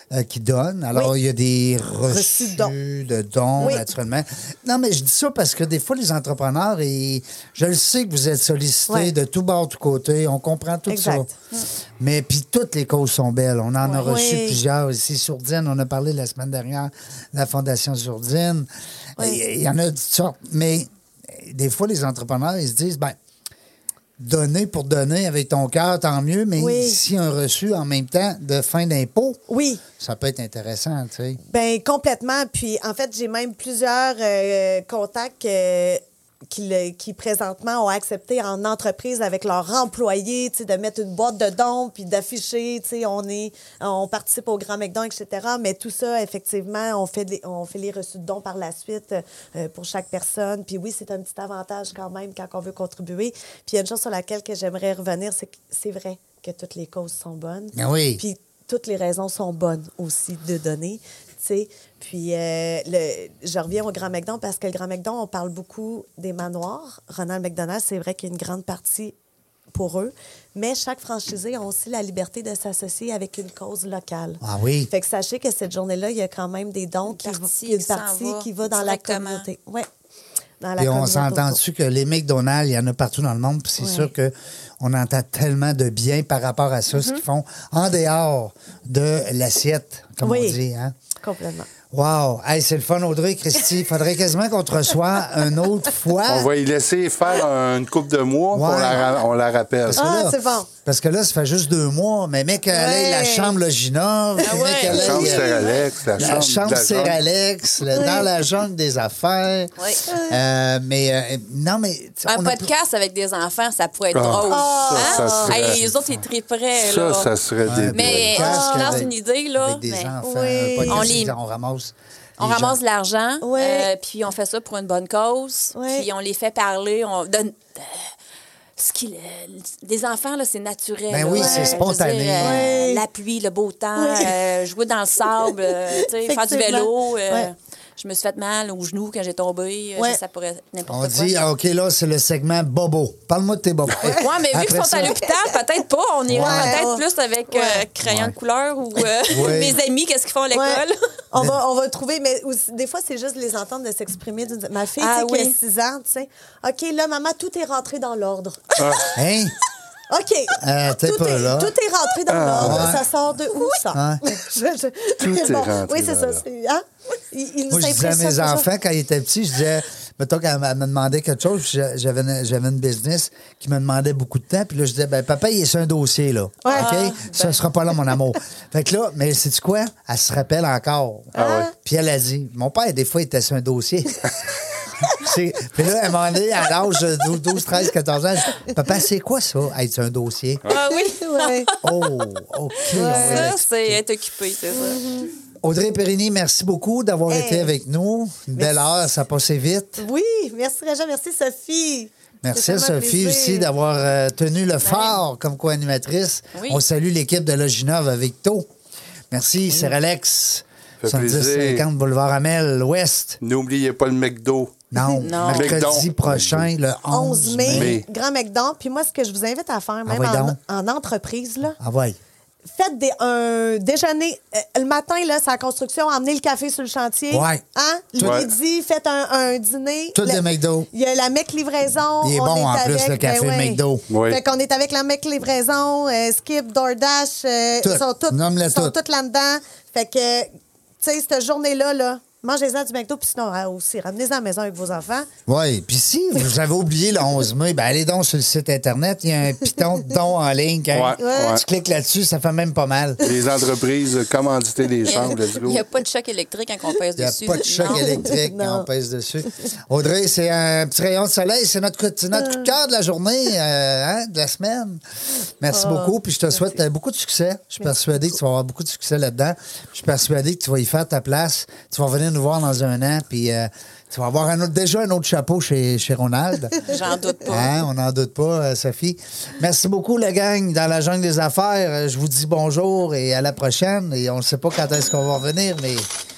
euh, qui donnent. Alors, Oui. il y a des reçus, Reçus de dons. de dons, Oui. naturellement. Non, mais je dis ça parce que des fois, les entrepreneurs, et je le sais que vous êtes sollicités Ouais. de tous bords, de tous côtés. On comprend tout Exact. ça. Mm. Mais puis, toutes les causes sont belles. On en a Ouais. reçu Oui. plusieurs ici. Sourdine, on a parlé la semaine dernière de la Fondation Sourdine. Oui. Il il y en a de toutes sortes. Mais euh, des fois, les entrepreneurs, ils se disent, ben donner pour donner avec ton cœur, tant mieux, mais Oui. si un reçu en même temps de fin d'impôt, Oui. ça peut être intéressant, tu sais. Ben complètement. Puis en fait, j'ai même plusieurs euh, contacts euh, qui, le- qui présentement ont accepté en entreprise avec leurs employés, tu sais, de mettre une boîte de dons puis d'afficher, tu sais, on est, on participe au Grand McDon, etc. Mais tout ça, effectivement, on fait des- on fait les reçus de dons par la suite euh, pour chaque personne. Puis oui, c'est un petit avantage quand même quand on veut contribuer. Puis il y a une chose sur laquelle que j'aimerais revenir, c'est que c'est vrai que toutes les causes sont bonnes. Ah oui. Puis toutes les raisons sont bonnes aussi de donner. tu sais. Puis euh, le- je reviens au Grand McDon parce que le Grand McDon, on parle beaucoup des manoirs. Ronald McDonald, c'est vrai qu'il y a une grande partie pour eux, mais chaque franchisé a aussi la liberté de s'associer avec une cause locale. Ah oui. Fait que sachez que cette journée-là, il y a quand même des dons qui vont- partie il y a qui s'en va qui va dans la directement. communauté. Ouais. Dans la Puis on communauté s'entend autour. dessus que les McDonald's, il y en a partout dans le monde, puis c'est Ouais. sûr que on entend tellement de bien par rapport à Mhm. ça, ce qu'ils font en dehors de l'assiette, comme Oui. on dit. Hein? Complètement. Wow! Hey, c'est le fun, Audrey, Christy. Faudrait quasiment qu'on te reçoive une autre fois. On va y laisser faire une coupe de mois, puis Ah. Ouais. on, la, ra- on la rappelle. Parce que Ah, là- c'est bon. Parce que là, ça fait juste deux mois, mais mec, elle aille la Ouais. Ah chambre Loginov, mec, elle La aille, chambre euh, Seralex, la, La chambre de la Sir jungle. Alex, le- dans la jungle des affaires. Oui. Euh, mais euh, non, mais tu sais, Un on a- podcast avec des enfants, ça pourrait être Ah, drôle. ça, ça Hein? serait- Hey, les autres, ils triperaient. Ça, là. ça serait Ouais, débile. Mais un podcast on lance avec- une idée, là, Avec des mais- enfants, Oui. un podcast, On les- on, ramasse. On les gens. ramasse de l'argent, Ouais. euh, puis on fait ça pour une bonne cause, Ouais. puis on les fait parler, on donne... euh, ce qu'il- euh, les enfants, là, c'est naturel. Ben là. oui, Ouais. c'est Je veux spontané. dire, euh, Ouais. La pluie, le beau temps, Ouais. euh, jouer dans le sable, euh, tu sais, faire du Effectivement. vélo. euh, Ouais. Je me suis fait mal aux genoux quand j'ai tombé. euh, Ouais. Ça pourrait être n'importe On quoi. dit, ah, OK, là, c'est le segment Bobo. Parle-moi de tes Bobos. Oui, mais vu Après qu'ils sont ça- à l'hôpital, peut-être pas. On ira Ouais. peut-être plus avec euh, crayon de couleur ou euh, Ouais. mes amis, qu'est-ce qu'ils font à l'école. Ouais. on, va, on va le trouver, mais aussi- des fois, c'est juste les entendre de s'exprimer. d'une- Ma fille, Ah tu sais, oui. qui a 6 ans, tu sais. OK, là, maman, tout est rentré dans l'ordre. Hein? OK. Euh, t'es tout, pas est, là. Ah, tout est rentré dans l'ordre. ouais. Ça sort de où, ça? Je- je- Tout est rentré Oui, c'est dans ça. l'ordre. c'est- Hein? Il, il Moi, nous je disais à impressionne mes toujours. enfants, quand ils étaient petits, je disais, mettons, quand elle me demandait quelque chose, puis j'a- j'avais une, j'avais une business qui me demandait beaucoup de temps, puis là, je disais, ben, papa, il est sur un dossier, là. Ouais. OK? Ah, Ça sera pas là, mon amour. fait que là, mais sais-tu quoi? Elle se rappelle encore. Ah ouais. Hein? Puis elle a dit, mon père, des fois, il était sur un dossier. C'est- Puis là, à un moment donné, à l'âge de 12, 12, 13, 14 ans, je dis, papa, c'est quoi ça, être sur un dossier? Ah oui, Ouais. Oh, OK. on va ça, l'expliquer. c'est être occupé, c'est ça. Audrey Périni, merci beaucoup d'avoir Hey. été avec nous. Une belle Merci. heure, ça passait vite. Oui, merci, Raja. Merci, Sophie. Merci C'est à tellement un Sophie plaisir. aussi d'avoir euh, tenu le fort comme co-animatrice. Oui. On salue l'équipe de Loginov avec Victo. Merci, c'est Alex. Fait plaisir. 70-50 Boulevard Amel, l'Ouest. N'oubliez pas le McDo. Non, Non. mercredi McDon. prochain, le 11 mai, mai. Grand McDon. Puis moi, ce que je vous invite à faire, même ouais, en, Ah donc. en entreprise, là, Ah ouais. faites des, un déjeuner. Euh, le matin, là, c'est la construction, emmenez le café sur le chantier. Ouais. Hein? Le Ouais. midi, faites un, un dîner. Tout Le- de McDo. Il y a la mec livraison. Il est on bon, en avec- plus, le café ben McDo. Oui. Fait qu'on est avec la mec livraison, euh, Skip, DoorDash. euh, Tout. Ils sont toutes, Nomme-les ils sont toutes. toutes là-dedans. Fait que, tu sais, cette journée-là, là, mangez-en du McDo, puis sinon, euh, aussi, ramenez-en à la maison avec vos enfants. Oui, puis si vous avez oublié le 11 mai, ben allez donc sur le site Internet, il y a un piton de dons en ligne. hein. Ouais, ouais. Tu cliques là-dessus, ça fait même pas mal. Les entreprises euh, commanditées des chambres, let's Il go. n'y a pas de choc électrique quand on pèse Il n'y a dessus. pas de choc Non. électrique quand Non. on pèse dessus. Audrey, c'est un petit rayon de soleil. C'est notre, coup- c'est notre coup de cœur de la journée, euh, hein, de la semaine. Merci beaucoup. Puis je te souhaite euh, beaucoup de succès. Je suis persuadé que tu vas avoir beaucoup de succès là-dedans. Je suis persuadé que tu vas y faire ta place. Tu vas venir nous voir dans un an. Puis euh, tu vas avoir un autre, déjà un autre chapeau chez, chez Ronald. J'en doute pas. Hein, on n'en doute pas, euh, Sophie. Merci beaucoup, la gang, dans la jungle des affaires. Euh, Je vous dis bonjour et à la prochaine. Et on ne sait pas quand est-ce qu'on va revenir, mais